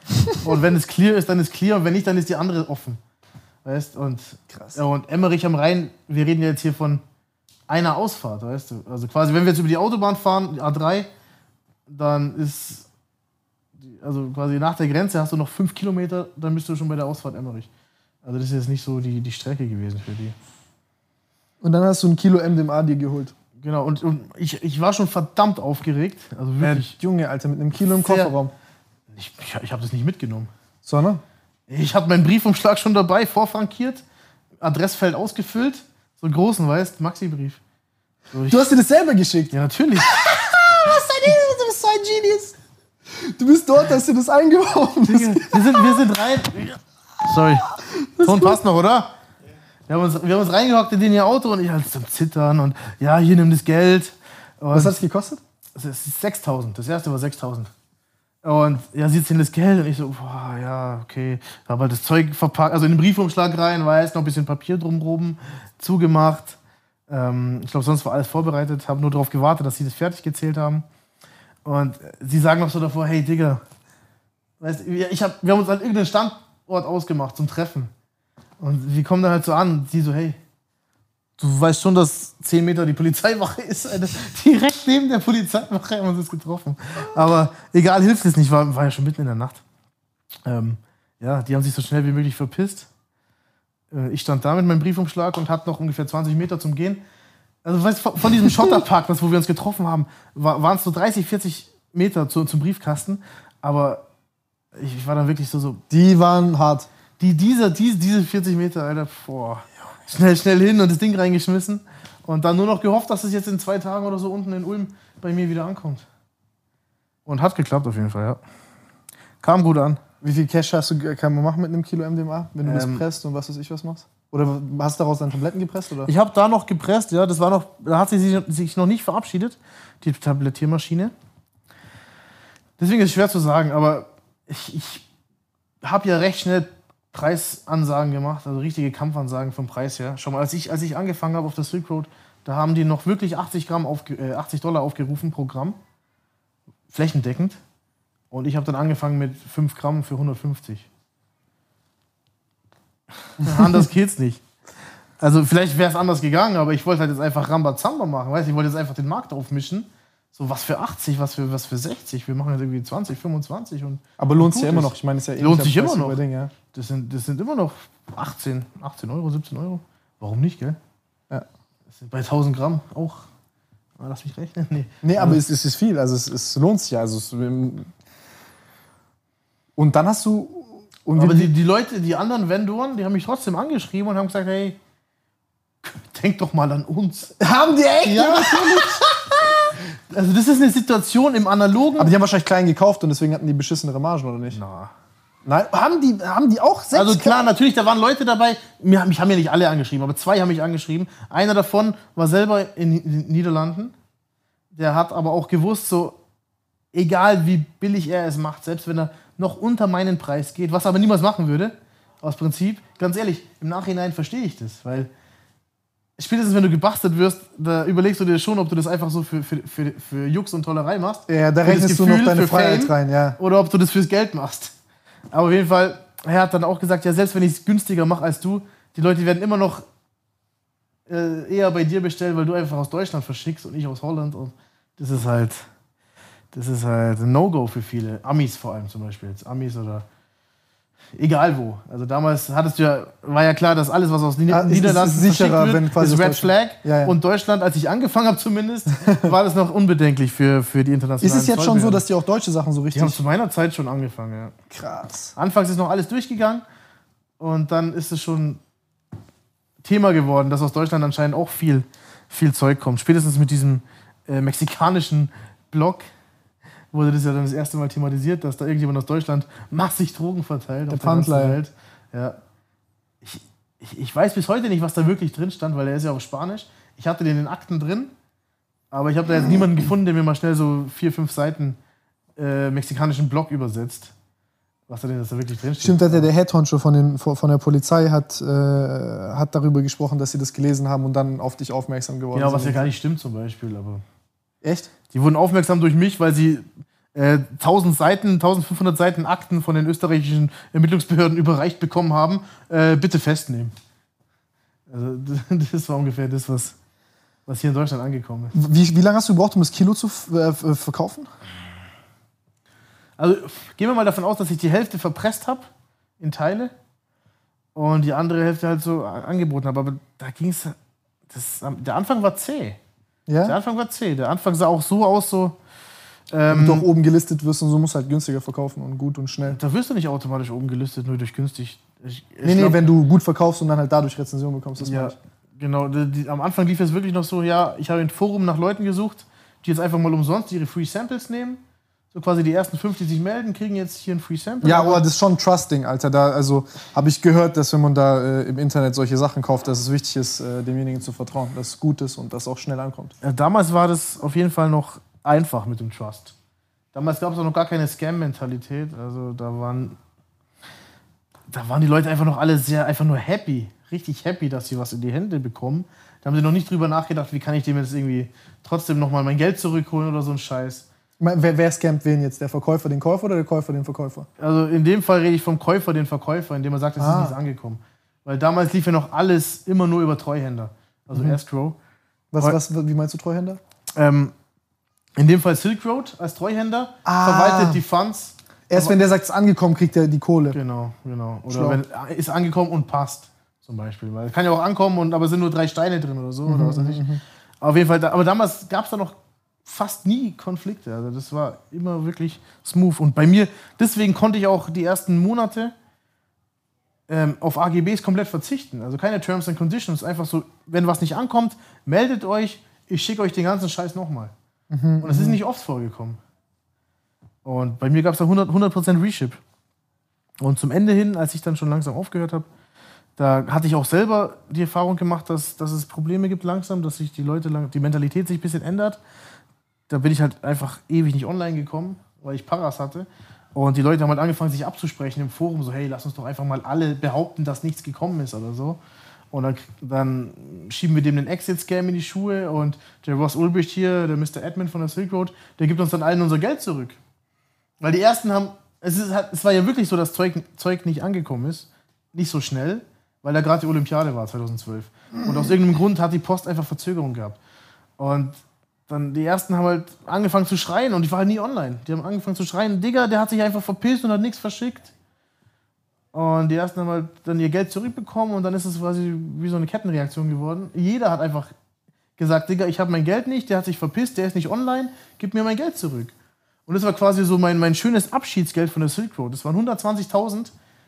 und wenn es clear ist, dann ist clear und wenn nicht, dann ist die andere offen. Weißt und, Krass. ja, und Emmerich am Rhein, wir reden ja jetzt hier von einer Ausfahrt, weißt du? Also quasi, wenn wir jetzt über die Autobahn fahren, die A3, dann ist, also quasi nach der Grenze hast du noch fünf Kilometer, dann bist du schon bei der Ausfahrt Emmerich. Also das ist jetzt nicht so die, die Strecke gewesen für die. Und dann hast du ein Kilo MDMA dir geholt. Genau, und, und ich, ich war schon verdammt aufgeregt. Also Ja, wirklich. Junge, Alter, mit einem Kilo im Kofferraum. Ich, ich, ich habe das nicht mitgenommen. Sondern? Ich habe meinen Briefumschlag schon dabei, vorfrankiert, Adressfeld ausgefüllt, so einen großen, weißt, Maxi-Brief. So, Du hast dir das selber geschickt. ja, natürlich. Du bist so ein Genius. Du bist dort, hast dir das eingeworfen. wir, sind, wir sind rein. Sorry. Ton passt noch, oder? Wir haben, uns, wir haben uns reingehockt in ihr Auto und ich halt am Zittern und ja, hier nimm das Geld. Und Was hat es gekostet? Das ist 6000. Das erste war 6000. Und ja, sie in das Geld und ich so, boah, ja, okay. Habe halt das Zeug verpackt, also in den Briefumschlag rein, jetzt noch ein bisschen Papier drumrum zugemacht. Ähm, ich glaube, sonst war alles vorbereitet, habe nur darauf gewartet, dass sie das fertig gezählt haben. Und sie sagen noch so davor, hey Digga, weißt, ich hab, wir haben uns an irgendeinen Standort ausgemacht zum Treffen. Und wir kommen dann halt so an sie so, hey, du weißt schon, dass 10 Meter die Polizeiwache ist. Alter. Direkt neben der Polizeiwache haben wir uns getroffen. Aber egal, hilft es nicht, war, war ja schon mitten in der Nacht. Ähm, ja, die haben sich so schnell wie möglich verpisst. Äh, ich stand da mit meinem Briefumschlag und hatte noch ungefähr 20 Meter zum Gehen. Also weißt, von, von diesem Schotterparkplatz, wo wir uns getroffen haben, war, waren es so 30, 40 Meter zu, zum Briefkasten. Aber ich, ich war dann wirklich so, so Die waren hart. Die, diese, diese, diese 40 Meter, Alter, boah. Schnell, schnell hin und das Ding reingeschmissen. Und dann nur noch gehofft, dass es jetzt in zwei Tagen oder so unten in Ulm bei mir wieder ankommt. Und hat geklappt auf jeden Fall, ja. Kam gut an. Wie viel Cash hast du, kann man machen mit einem Kilo MDMA, wenn du das Ähm. presst und was weiß ich was machst? Oder hast du daraus dann Tabletten gepresst? Oder? Ich habe da noch gepresst, ja, das war noch, da hat sie sich, sich noch nicht verabschiedet, die Tablettiermaschine. Deswegen ist es schwer zu sagen, aber ich, ich habe ja recht schnell Preisansagen gemacht, also richtige Kampfansagen vom Preis her. Schon mal, als ich, als ich angefangen habe auf der Silk Road, da haben die noch wirklich 80, Gramm aufge, äh, 80 Dollar aufgerufen pro Gramm, flächendeckend. Und ich habe dann angefangen mit 5 Gramm für 150. Anders geht's nicht. Also vielleicht wäre es anders gegangen, aber ich wollte halt jetzt einfach Rambazamba machen. Weißt? du, Ich wollte jetzt einfach den Markt aufmischen. So was für 80, was für, was für 60. Wir machen jetzt irgendwie 20, 25 und Aber lohnt sich ja immer noch. Ich meine, es ist ja Lohnt ähnlicher sich immer noch. Ding, ja. Das sind, das sind immer noch 18, 18 Euro, 17 Euro. Warum nicht, gell? Ja. Das sind bei 1000 Gramm auch. Ah, Lass mich rechnen. Nee. Nee, aber es, es ist viel. Also es, es lohnt sich ja. Also es, und dann hast du. Und Aber die, die Leute, die anderen Vendoren, die haben mich trotzdem angeschrieben und haben gesagt, hey, denk doch mal an uns. haben die echt? Ja, natürlich. Also das ist eine Situation im analogen. Aber die haben wahrscheinlich klein gekauft und deswegen hatten die beschissenere Margen, oder nicht? Na. Nein, haben die, haben die auch sechs? Also klar, natürlich, da waren Leute dabei, mir, mich haben ja nicht alle angeschrieben, aber zwei haben mich angeschrieben. Einer davon war selber in den Niederlanden. Der hat aber auch gewusst, so, egal wie billig er es macht, selbst wenn er noch unter meinen Preis geht, was er aber niemals machen würde, aus Prinzip, ganz ehrlich, im Nachhinein verstehe ich das, weil spätestens wenn du gebastelt wirst, da überlegst du dir schon, ob du das einfach so für, für, für, für Jux und Tollerei machst. Ja, da rechnest du noch deine Freiheit Fame. rein, ja. oder ob du das fürs Geld machst. Aber auf jeden Fall, er hat dann auch gesagt, ja, selbst wenn ich es günstiger mache als du, die Leute werden immer noch äh, eher bei dir bestellen, weil du einfach aus Deutschland verschickst und ich aus Holland. Und das ist halt, das ist halt ein No-Go für viele. Amis vor allem zum Beispiel. Jetzt Amis oder egal wo. Also damals hattest du ja, war ja klar, dass alles, was aus Nieder Ah, es ist Niederlanden sicherer, verschickt wenn wird, quasi ist Red Flag. Ja, ja. Und Deutschland, als ich angefangen habe zumindest, war das noch unbedenklich für, für die Ist internationalen es jetzt schon so, dass die auch deutsche Sachen so Die richtig. haben zu meiner Zeit schon angefangen, ja. krass. Anfangs ist noch alles durchgegangen und dann ist es schon Thema geworden, dass aus Deutschland anscheinend auch viel, viel Zeug kommt. Spätestens mit diesem äh, mexikanischen Blog wurde das ja dann das erste Mal thematisiert, dass da irgendjemand aus Deutschland massig Drogen verteilt. Der. Welt. Ja. Ich, ich, ich weiß bis heute nicht, was da wirklich drin stand, weil er ist ja auf Spanisch. Ich hatte den in den Akten drin, aber ich habe da jetzt niemanden gefunden, der mir mal schnell so vier, fünf Seiten äh, mexikanischen Blog übersetzt. Was da denn das da wirklich drin steht. Stimmt, hat ja der Headhoncho von, den, von der Polizei hat, äh, hat darüber gesprochen, dass sie das gelesen haben und dann auf dich aufmerksam geworden Ja, was ja sind. gar nicht stimmt zum Beispiel, aber Echt? die wurden aufmerksam durch mich, weil sie äh, 1000 Seiten, 1500 Seiten Akten von den österreichischen Ermittlungsbehörden überreicht bekommen haben. Äh, bitte festnehmen. Also das war ungefähr das, was, was hier in Deutschland angekommen ist. Wie, wie lange hast du gebraucht, um das Kilo zu äh, f- verkaufen? Also gehen wir mal davon aus, dass ich die Hälfte verpresst habe in Teile und die andere Hälfte halt so angeboten habe. Aber da ging es. Der Anfang war zäh. Der Ja? Anfang war zäh. Der Anfang sah auch so aus, so. Ähm, du auch oben gelistet wirst und so musst du halt günstiger verkaufen und gut und schnell. Da wirst du nicht automatisch oben gelistet, nur durch günstig. Ich, ich Nee, nee, glaub- wenn du gut verkaufst und dann halt dadurch Rezension bekommst, das ja, ich. genau. Die, die, am Anfang lief es wirklich noch so, ja, ich habe im Forum nach Leuten gesucht, die jetzt einfach mal umsonst ihre Free Samples nehmen. So quasi die ersten fünf, die sich melden, kriegen jetzt hier ein Free Sample. Ja, aber das ist schon Trusting, Alter. Da, also habe ich gehört, dass wenn man da äh, im Internet solche Sachen kauft, dass es wichtig ist, äh, demjenigen zu vertrauen, dass es gut ist und dass es auch schnell ankommt. Äh, Damals war das auf jeden Fall noch einfach mit dem Trust. Damals gab es auch noch gar keine Scam-Mentalität. Also da waren, da waren die Leute einfach noch alle sehr, einfach nur happy. Richtig happy, dass sie was in die Hände bekommen. Da haben sie noch nicht drüber nachgedacht, wie kann ich dem jetzt irgendwie trotzdem nochmal mein Geld zurückholen oder so ein Scheiß. Wer, wer scammt wen jetzt? Der Verkäufer den Käufer oder der Käufer den Verkäufer? Also in dem Fall rede ich vom Käufer den Verkäufer, indem er sagt, es Ah. ist nichts angekommen. Weil damals lief ja noch alles immer nur über Treuhänder. Also Escrow. Was, was, wie meinst du Treuhänder? Ähm, in dem Fall Silk Road als Treuhänder Ah. verwaltet die Funds. Erst wenn der sagt, es ist angekommen, kriegt er die Kohle. Genau, genau. Oder Schlau. wenn ist angekommen und passt, zum Beispiel. Weil kann ja auch ankommen, und, aber sind nur drei Steine drin oder so. oder was weiß ich. Auf jeden Fall, aber damals gab es da noch fast nie Konflikte. Also das war immer wirklich smooth. Und bei mir, deswegen konnte ich auch die ersten Monate ähm, auf AGBs komplett verzichten. Also keine Terms and Conditions. Einfach so, wenn was nicht ankommt, meldet euch, ich schicke euch den ganzen Scheiß nochmal. Und das ist nicht oft vorgekommen. Und bei mir gab es da 100%, 100 Reship. Und zum Ende hin, als ich dann schon langsam aufgehört habe, da hatte ich auch selber die Erfahrung gemacht, dass, dass es Probleme gibt langsam, dass sich die Leute, lang, die Mentalität sich ein bisschen ändert. Da bin ich halt einfach ewig nicht online gekommen, weil ich Paras hatte. Und die Leute haben halt angefangen, sich abzusprechen im Forum, so, hey, lass uns doch einfach mal alle behaupten, dass nichts gekommen ist oder so. Und dann, dann schieben wir dem den Exit-Scam in die Schuhe und der Ross Ulbricht hier, der Mr. Admin von der Silk Road, der gibt uns dann allen unser Geld zurück. Weil die ersten haben, es, ist, halt- es war ja wirklich so, dass Zeug, Zeug nicht angekommen ist, nicht so schnell, weil da gerade die Olympiade war 2012. Und aus irgendeinem Grund hat die Post einfach Verzögerung gehabt. Und dann die ersten haben halt angefangen zu schreien und ich war halt nie online. Die haben angefangen zu schreien, Digga, der hat sich einfach verpisst und hat nichts verschickt. Und die ersten haben halt dann ihr Geld zurückbekommen und dann ist es quasi wie so eine Kettenreaktion geworden. Jeder hat einfach gesagt, Digga, ich habe mein Geld nicht, der hat sich verpisst, der ist nicht online, gib mir mein Geld zurück. Und das war quasi so mein, mein schönes Abschiedsgeld von der Silk Road. Das waren 120.000